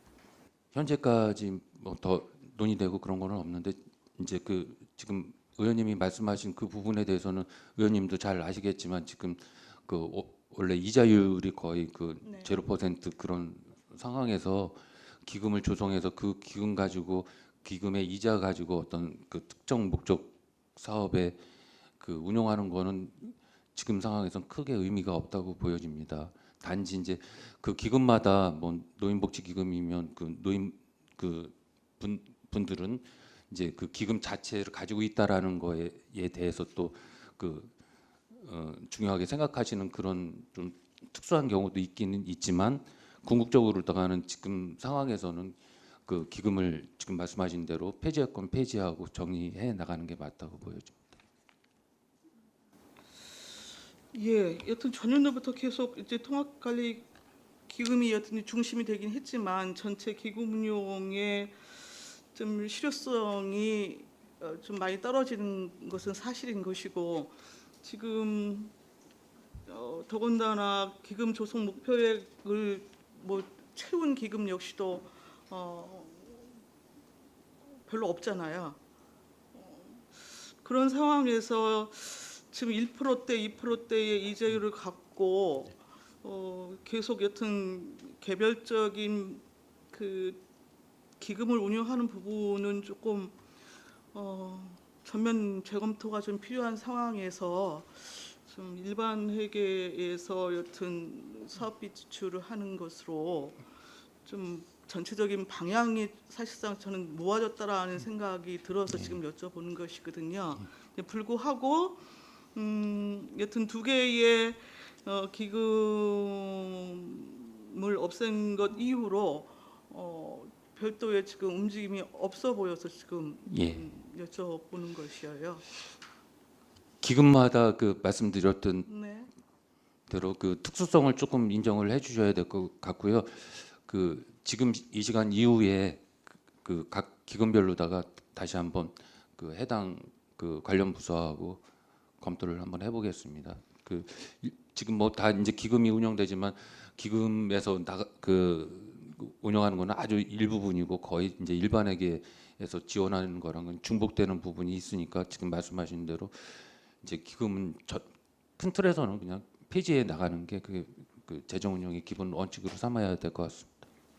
현재까지 뭐 더 논의되고 그런 거는 없는데 이제 그 지금 의원님이 말씀하신 그 부분에 대해서는 의원님도 잘 아시겠지만 지금 그 오- 원래 이자율이 거의 그 네. 제로 퍼센트 그런 상황에서 기금을 조성해서 그 기금 가지고 기금의 이자 가지고 어떤 그 특정 목적 사업에 그 운용하는 거는 지금 상황에선 크게 의미가 없다고 보여집니다. 단지 이제 그 기금마다 뭐 노인복지 기금이면 그 노인 그 분, 분들은 이제 그 기금 자체를 가지고 있다라는 거에 대해서 또 그 어, 중요하게 생각하시는 그런 좀 특수한 경우도 있기는 있지만 궁극적으로 다가는 지금 상황에서는 그 기금을 지금 말씀하신 대로 폐지할 건 폐지하고 정리해 나가는 게 맞다고 보여집니다. 예, 여튼 전년도부터 계속 이제 통합관리 기금이 여튼 중심이 되긴 했지만 전체 기금 운용의 좀 실효성이 어, 좀 많이 떨어지는 것은 사실인 것이고 지금 어, 더군다나 기금 조성 목표액을 뭐 채운 기금 역시도 어, 별로 없잖아요. 어, 그런 상황에서 지금 1%대, 2%대의 이자율을 갖고 어, 계속 여튼 개별적인 그 기금을 운영하는 부분은 조금 어, 전면 재검토가 좀 필요한 상황에서 좀 일반 회계에서 여튼 사업비 지출을 하는 것으로 좀 전체적인 방향이 사실상 저는 모아졌다라는 생각이 들어서 지금 여쭤보는 것이거든요. 불구하고 음, 여튼 두 개의 어, 기금을 없앤 것 이후로 어, 별도의 지금 움직임이 없어 보여서 지금 예. 음, 여쭤보는 것이에요. 기금마다 그 말씀드렸던 네. 대로 그 특수성을 조금 인정을 해주셔야 될 것 같고요. 그 지금 이 시간 이후에 그 각 기금별로다가 다시 한번 그 해당 그 관련 부서하고 검토를 한번 해보겠습니다. 그 이- 지금 뭐 다 이제 기금이 운영되지만 기금에서 나가 그 운영하는 거는 아주 일부분이고 거의 이제 일반에게에서 지원하는 거랑은 중복되는 부분이 있으니까 지금 말씀하신 대로 이제 기금은 저, 큰 틀에서는 그냥 폐지해 나가는 게 그게 그 재정 운영의 기본 원칙으로 삼아야 될 것 같습니다.